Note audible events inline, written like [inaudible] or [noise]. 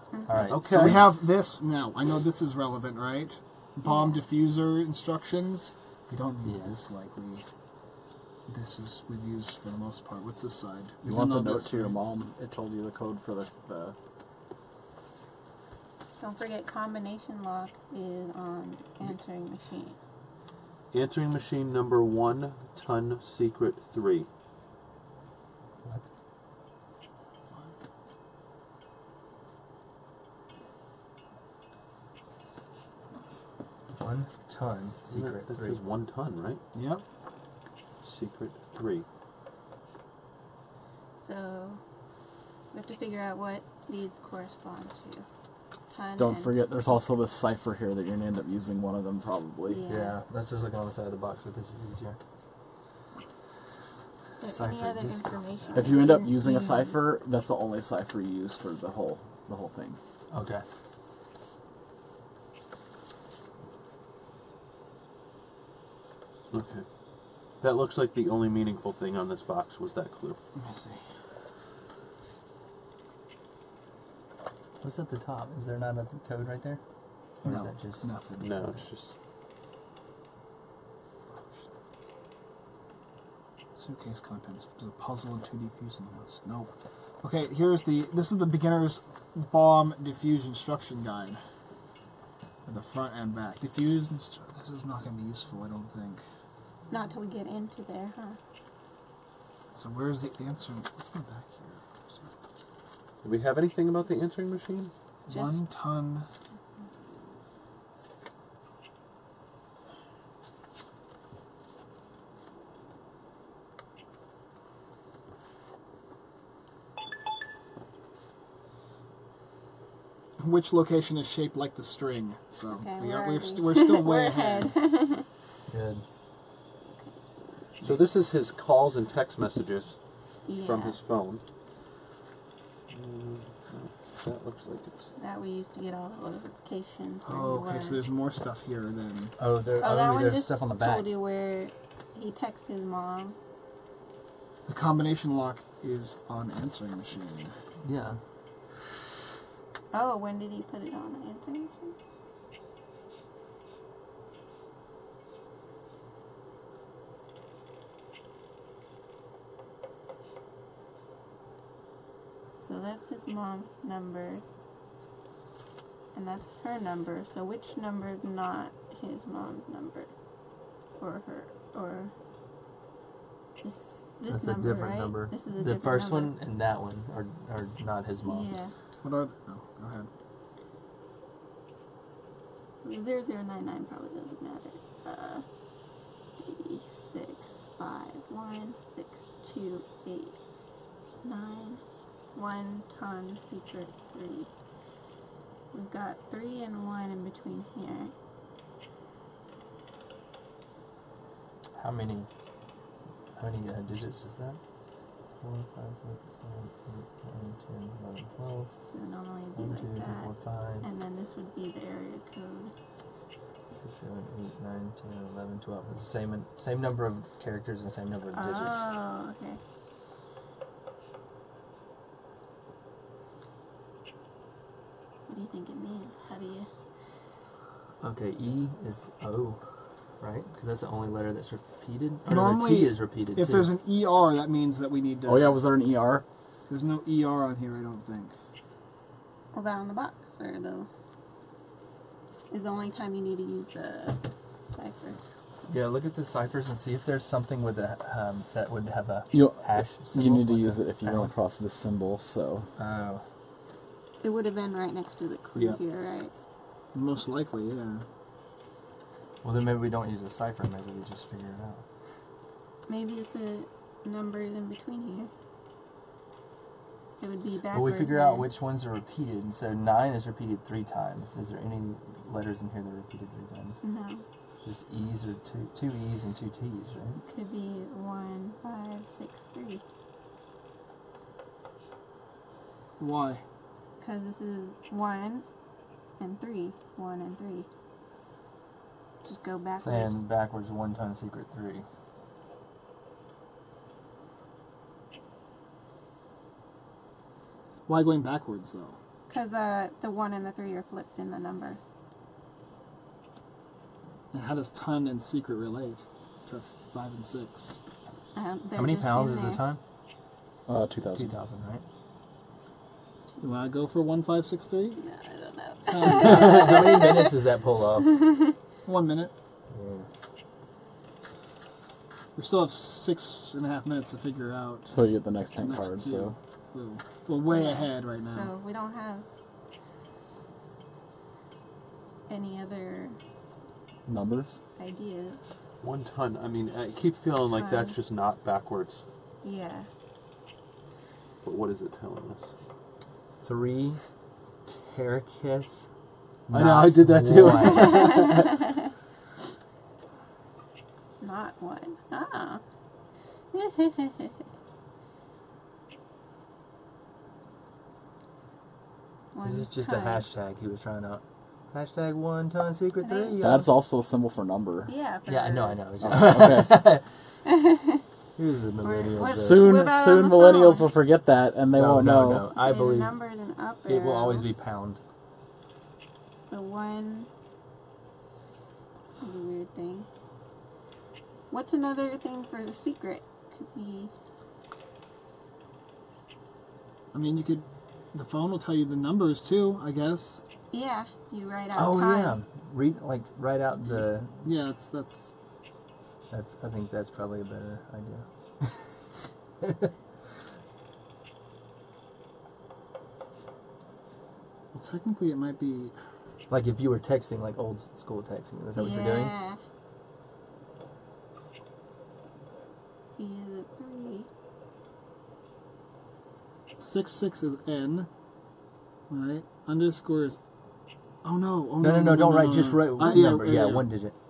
Alright. Okay. So we have this now. I know this is relevant, right? Bomb diffuser instructions. We don't need Yes. this likely. This is we've used for the most part. What's this side? You We want know the note this, to your right? mom? It told you the code for the. the Don't forget, combination lock is on answering machine. Answering machine number one, ton secret three. What? One ton secret That three. says one ton, right? Yep. Secret three. So we have to figure out what these correspond to. Ton don't and- forget, there's also this cipher here that you're gonna end up using one of them probably. Yeah. Yeah, let's just look on the side of the box, but this is easier. Is Cipher any other disc. information? If you end up using a hmm. cipher, that's the only cipher you use for the whole the whole thing. Okay. Okay. That looks like the only meaningful thing on this box was that clue. Let me see. What's at the top? Is there not a code right there? Or no, is that just nothing? No, it's just Suitcase contents. There's a puzzle and two defusing notes. Nope. Okay, here's the. This is the beginner's bomb diffuse instruction guide. For the front and back. Diffuse. Instru- this is not going to be useful, I don't think. Not till we get into there, huh? So where's the answer? What's the back here? Do we have anything about the answering machine? Just- One ton. Which location is shaped like the string? So Okay, we are, are we're, we? st- we're still [laughs] We're way ahead. [laughs] good? So this is his calls and text messages Yeah. from his phone. That looks like it's. That we used to get all the notifications. where Oh, you okay. were. So there's more stuff here then. Oh, there. Oh, that one there's just stuff on the back. told you where he texted his mom. The combination lock is on answering machine. Yeah. Oh, when did he put it on the answering So that's his mom's number. And that's her number. So which number is not his mom's number? Or her or this this That's number, a different right? number. This is a the different first number. one and that one are, are not his mom. Yeah. What are? The, oh, go ahead. Zero zero nine nine probably doesn't matter. Uh, three six five one six two eight nine one ton feature three. We've got three and one in between here. How many? How many uh, digits is that? Four, five, six, seven, eight, nine, ten, eleven, twelve. So it would be One, like two, that. four, five, And then this would be the area code. six, seven, eight, nine, ten, eleven, twelve. It's the same same number of characters and the same number of digits. Oh, okay. What do you think it means? How do you? Okay, E is O, right? Because that's the only letter that's repeated. Or Normally, the T is repeated If too. there's an ER, that means that we need to. Oh yeah, was there an ER? There's no ER on here, I don't think. What about on the box or the? Is the only time you need to use the cipher. yeah, look at the ciphers and see if there's something with a um, that would have a You hash. you need to like use a it if you pound. run across this symbol. So Oh, It would have been right next to the clue Yeah. here, right? Most likely, yeah. well then maybe we don't use the cipher. Maybe we just figure it out. Maybe it's the numbers in between here. It would be backwards. But we figure out then. which ones are repeated. So nine is repeated three times. Is there any letters in here that are repeated three times? No. Just E's or two two E's and two T's, right? Could be one, five, six, three. Why? Because this is one and three. One and three. Just go backwards. Saying backwards one ton secret three. Why going backwards though? Because uh, the one and the three are flipped in the number. And how does ton and secret relate to five and six? Um, How many pounds in is a ton? Uh, two thousand. Two thousand, right? Do I go for one five six three? No, How many minutes does that pull off? [laughs] one minute. We still have six and a half minutes to figure out. So you get the next ten Next cards. cue. So So we're way ahead right now. So we don't have any other numbers. ideas. One ton. I mean, I keep feeling like that's just not backwards. Yeah. But what is it telling us? Three Terracus. I know, I did that too. [laughs] Not one. Ah. [laughs] this is just ton. a hashtag he was trying out. Hashtag one ton secret I think- three. That's also a symbol for number. Yeah. For Yeah, I know, I know. [laughs] Oh, okay. Here's the millennial. what- soon, What soon millennials phone? will forget that, and they no, won't no, know. no. I believe and up it will always be pound. the one. is weird thing. What's another thing for the secret? Could be I mean, you could. The phone will tell you the numbers too. I guess. yeah. You write out. Oh time. yeah, read like write out the. [laughs] Yeah, that's that's. That's I think that's probably a better idea. [laughs] Well, technically, it might be. Like if you were texting like old school texting, is that what you're doing? Yeah. He is a three. Six six is N, right? Underscore is. Oh no! Oh No, no, no, don't write. no, Just write Uh, one number. Yeah, one digit.